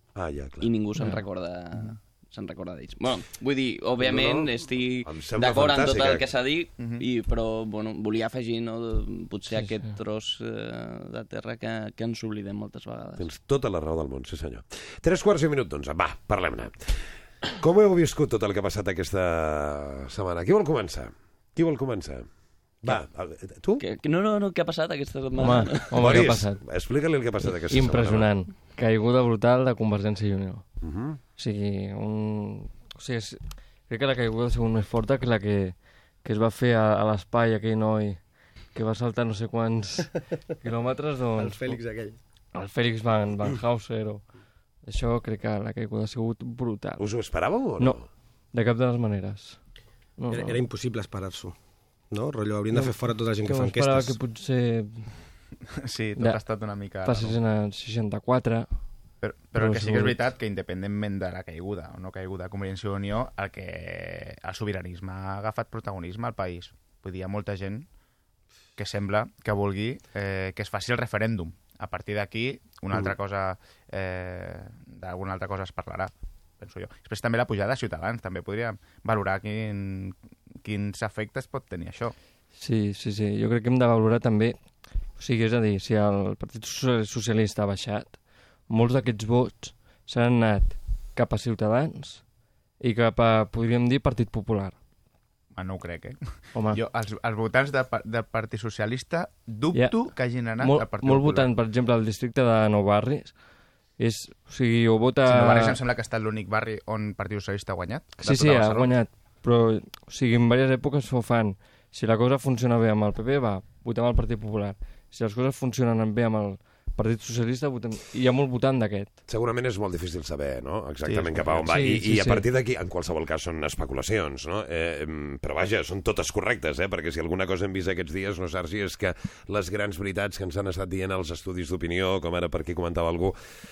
Ah, ja, i clar. ningú se'n recorda se'n recorda d'ells. Bueno, vull dir, òbviament, No, no, estic em sembla d'acord amb tot fantàstic, el que eh? s'ha dit, i, però bueno, volia afegir no, de- potser Mhm. sí, aquest tros eh, de terra que, que ens oblidem moltes vegades. Tens tota la raó del món, sí senyor. Tres quarts i minut d'onze. Va, parlem-ne. Com heu viscut tot el que ha passat aquesta setmana? Qui vol començar? Qui vol començar? Va, a veure, tu? Que, que, no, no, no, què ha passat aquesta Home, setmana? home, què Boris, ha passat? Explica-li el que ha passat aquesta Impressionant. Caiguda brutal de Convergència i Unió. setmana. O sigui, un... O sigui, és... crec que la caiguda ha sigut més forta que la que, que es va fer a, a l'espai aquell noi que va saltar no sé quants quilòmetres, El doncs... Fèlix aquell. El Fèlix Van, Van Hauser o... Això crec que la caiguda ha sigut brutal. Us ho esperàveu o no? No, de cap de les maneres. No, Era, no. era impossible esperar-s'ho. No? Rotllo, haurien de fer fora tota la gent que que fa m'esperava que enquestes. potser Sí, tot De- ha estat una mica... raro. passessin a 64. Però, però el que sí que és Resolut. veritat que independentment de la caiguda o no caiguda de Convergència i Unió, el, que, el sobiranisme ha agafat protagonisme al país. Vull dir, hi ha molta gent que sembla que vulgui eh, que es faci el referèndum. A partir d'aquí, una altra cosa... Eh, d'alguna altra cosa es parlarà, penso jo. Després també la pujada de Ciutadans, també podríem valorar quin, quins efectes pot tenir això. Sí, sí, sí. Jo crec que hem de valorar també... O sigui, és a dir, si el Partit Socia- Socialista ha baixat, molts d'aquests vots s'han anat cap a Ciutadans i cap a, podríem dir, Partit Popular. Ah, no ho crec, eh? Home, Jo, els, els votants de, pa- del Partit Socialista dubto Ja. que hagin anat molt, al Partit molt Popular. votant, per exemple, al districte de Nou Barris, és, o sigui, o vota... Si no barreja, em sembla que ha estat l'únic barri on Partit Socialista ha guanyat. de Eh, Sí, tota sí, ha Barcelona. guanyat, però o sigui, en diverses èpoques ho fan. Si la cosa funciona bé amb el PP, va, votem el Partit Popular. Si les coses funcionen bé amb el Partit Socialista, votem... hi ha molt votant d'aquest. Segurament és molt difícil saber no? exactament Sí, cap a on va. sí, I, sí, I a sí. partir d'aquí, en qualsevol cas, són especulacions, no? Eh, em, però vaja, són totes correctes, eh? perquè si alguna cosa hem vist aquests dies, no, Sergi, és que les grans veritats que ens han estat dient els estudis d'opinió, com ara per aquí comentava algú,